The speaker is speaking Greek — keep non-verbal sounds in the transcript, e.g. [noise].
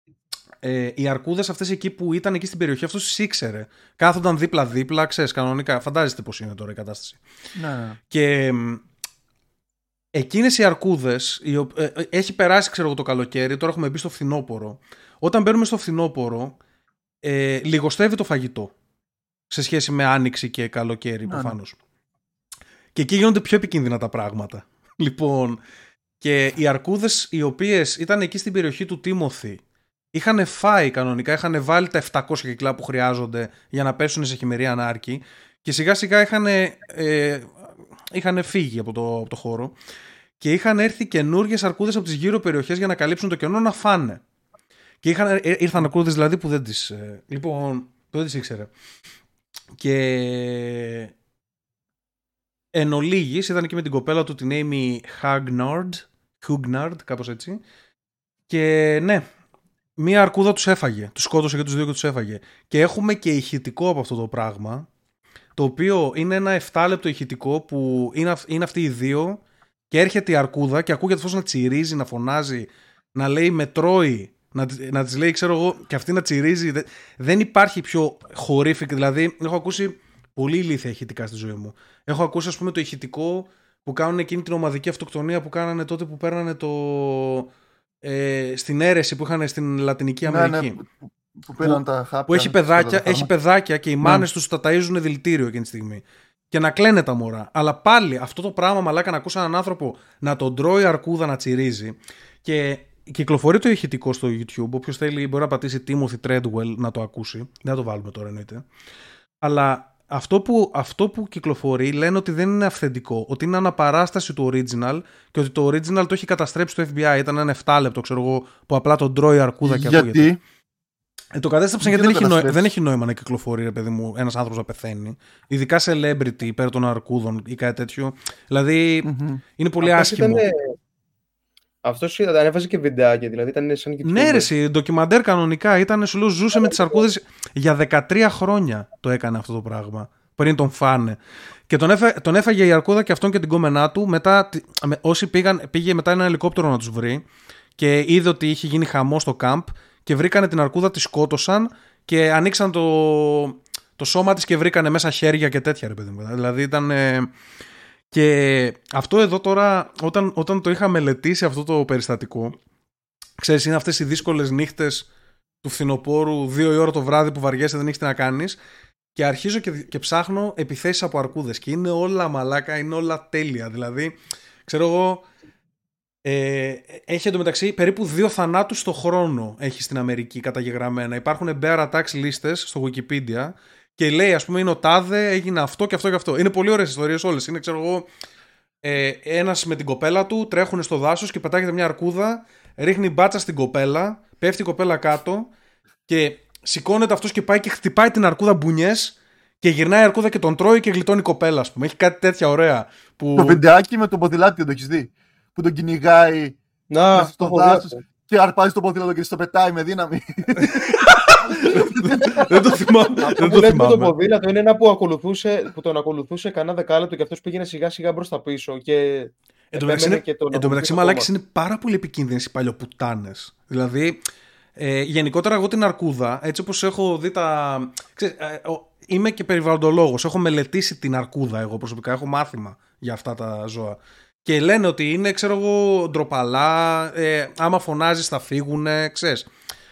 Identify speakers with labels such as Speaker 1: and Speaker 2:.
Speaker 1: ε, οι αρκούδες αυτές εκεί που ήταν εκεί στην περιοχή, αυτό τις ήξερε. Κάθονταν δίπλα-δίπλα, ξέρεις κανονικά. Φαντάζεστε πώς είναι τώρα η κατάσταση.
Speaker 2: Ναι.
Speaker 1: Και εκείνες οι αρκούδες ε, ε, έχει περάσει ξέρω εγώ το καλοκαίρι τώρα έχουμε μπει στο φθινόπωρο όταν μπαίνουμε στο φθινόπωρο, ε, λιγοστεύει το φαγητό σε σχέση με άνοιξη και καλοκαίρι ναι, προφανώς. Και εκεί γίνονται πιο επικίνδυνα τα πράγματα. [laughs] Λοιπόν, και οι αρκούδες οι οποίες ήταν εκεί στην περιοχή του Τίμωθη είχαν φάει κανονικά, είχαν βάλει τα 700 κυκλά που χρειάζονται για να πέσουν σε χειμερή ανάρκη και σιγά σιγά είχαν, ε, είχαν φύγει από το, από το χώρο και είχαν έρθει καινούργιες αρκούδες από τις γύρω περιοχές για να καλύψουν το κενό να φάνε. Και είχαν, ε, ήρθαν ακούδες δηλαδή που δεν τις... Ε, λοιπόν, που δεν τις ήξερε. Και εν ολίγης, ήταν εκεί με την κοπέλα του την Amy Hagnard, Hugnard, κάπως έτσι. Και ναι, μία αρκούδα τους έφαγε. Τους σκότωσε και τους δύο και τους έφαγε. Και έχουμε και ηχητικό από αυτό το πράγμα, το οποίο είναι ένα 7 λεπτό ηχητικό που είναι, είναι αυτοί οι δύο και έρχεται η αρκούδα και ακούγεται φως να τσιρίζει, να φωνάζει, να λέει με τρώει να, να της λέει, ξέρω εγώ, και αυτή να τσιρίζει. Δεν υπάρχει πιο χορήφικ. Δηλαδή, έχω ακούσει πολύ ηλίθια ηχητικά στη ζωή μου. Έχω ακούσει, ας πούμε, το ηχητικό που κάνουν εκείνη την ομαδική αυτοκτονία που κάνανε τότε που παίρνανε το. Ε, στην αίρεση που είχαν στην Λατινική ναι, ναι, Αμερική.
Speaker 2: Ναι, που, που, τα χάπια,
Speaker 1: που έχει παιδάκια, έχει παιδάκια και οι ναι. μάνες τους τα ταΐζουν δηλητήριο εκείνη τη στιγμή. Και να κλαίνε τα μωρά. Αλλά πάλι αυτό το πράγμα, μαλάκα, να ακούσει έναν άνθρωπο να τον τρώει αρκούδα να τσιρίζει. Και Κυκλοφορεί το ηχητικό στο YouTube. Όποιος θέλει μπορεί να πατήσει Timothy Treadwell να το ακούσει. Δεν θα το βάλουμε τώρα εννοείται. Αλλά αυτό που, αυτό που κυκλοφορεί λένε ότι δεν είναι αυθεντικό. Ότι είναι αναπαράσταση του original και ότι το original το έχει καταστρέψει το FBI. Ήταν ένα 7 λεπτό, ξέρω εγώ, που απλά τον τρώει αρκούδα και ακούγεται.
Speaker 2: Γιατί;
Speaker 1: Ε, το κατέστρεψαν γιατί, δεν, έχει νόημα, δεν έχει νόημα να κυκλοφορεί, ρε παιδί μου, ένας άνθρωπος να πεθαίνει. Ειδικά celebrity υπέρ των αρκούδων ή κάτι τέτοιο. Δηλαδή mm-hmm. είναι πολύ Αυτός άσχημο. Ήταν
Speaker 3: αυτός ανέβαζε και βιντεάκια, δηλαδή ήταν σαν και.
Speaker 1: Ναι, ρε, ντοκιμαντέρ κανονικά ήταν, σου λέω, ζούσε με τις αρκούδες για 13 χρόνια το έκανε αυτό το πράγμα. πριν τον φάνε. Και τον, έφε, τον έφαγε η αρκούδα και αυτόν και την κόμενά του. Μετά, όσοι πήγαν, πήγε μετά ένα ελικόπτερο να τους βρει και είδε ότι είχε γίνει χαμός στο κάμπ και βρήκανε την αρκούδα, τη σκότωσαν και ανοίξαν το, το σώμα της και βρήκανε μέσα χέρια και τέτοια ρε παιδί μου. Δηλαδή ήταν... Και αυτό εδώ τώρα, όταν, όταν το είχα μελετήσει αυτό το περιστατικό, ξέρεις, είναι αυτές οι δύσκολες νύχτες του φθινοπόρου, δύο η ώρα το βράδυ που βαριέσαι δεν έχεις τι να κάνεις και αρχίζω και, και ψάχνω επιθέσεις από αρκούδες και είναι όλα μαλάκα, είναι όλα τέλεια. Δηλαδή, ξέρω εγώ, ε, έχει εντωμεταξύ περίπου δύο θανάτους το χρόνο έχει στην Αμερική καταγεγραμμένα. Υπάρχουν bear attacks λίστες στο Wikipedia και λέει, ας πούμε, είναι ο τάδε, έγινε αυτό και αυτό και αυτό. Είναι πολύ ωραίες ιστορίες όλες. Είναι, ξέρω εγώ, ε, ένας με την κοπέλα του τρέχουν στο δάσος και πετάγεται μια αρκούδα, ρίχνει μπάτσα στην κοπέλα, πέφτει η κοπέλα κάτω και σηκώνεται αυτός και πάει και χτυπάει την αρκούδα μπουνιές και γυρνάει η αρκούδα και τον τρώει και γλιτώνει η κοπέλα, ας πούμε. Έχει κάτι τέτοια ωραία. Που...
Speaker 2: Το βιντεάκι με το ποδηλάτι, το έχεις δει; Που τον κυνηγάει
Speaker 3: Να,
Speaker 2: στο δάσος και αρπάζει το ποδήλατο και στο πετάει με δύναμη. [laughs]
Speaker 1: δεν το θυμάμαι.
Speaker 3: Αυτό
Speaker 1: δεν
Speaker 3: που
Speaker 1: το
Speaker 3: λέτε με το
Speaker 1: θυμάμαι.
Speaker 3: ποδήλατο είναι ένα που, ακολουθούσε, που τον ακολουθούσε κανένα δεκάλεπτο και αυτός πήγαινε σιγά σιγά προ τα πίσω. Και
Speaker 1: Εν τω μεταξύ,
Speaker 3: επέμενε
Speaker 1: είναι-
Speaker 3: και τον
Speaker 1: εν τω μεταξύ,
Speaker 3: ακολουθούσε
Speaker 1: μαλάκες
Speaker 3: ακόμα.
Speaker 1: είναι πάρα πολύ επικίνδυνες οι παλιοπουτάνες. Δηλαδή, ε, γενικότερα εγώ την αρκούδα, έτσι όπως έχω δει τα. Ξέρεις, ε, ο- είμαι και περιβαλλοντολόγος. Έχω μελετήσει την αρκούδα εγώ προσωπικά. Έχω μάθημα για αυτά τα ζώα. Και λένε ότι είναι, ξέρω εγώ, ντροπαλά. Ε, άμα φωνάζεις, θα φύγουν. Ξέρεις.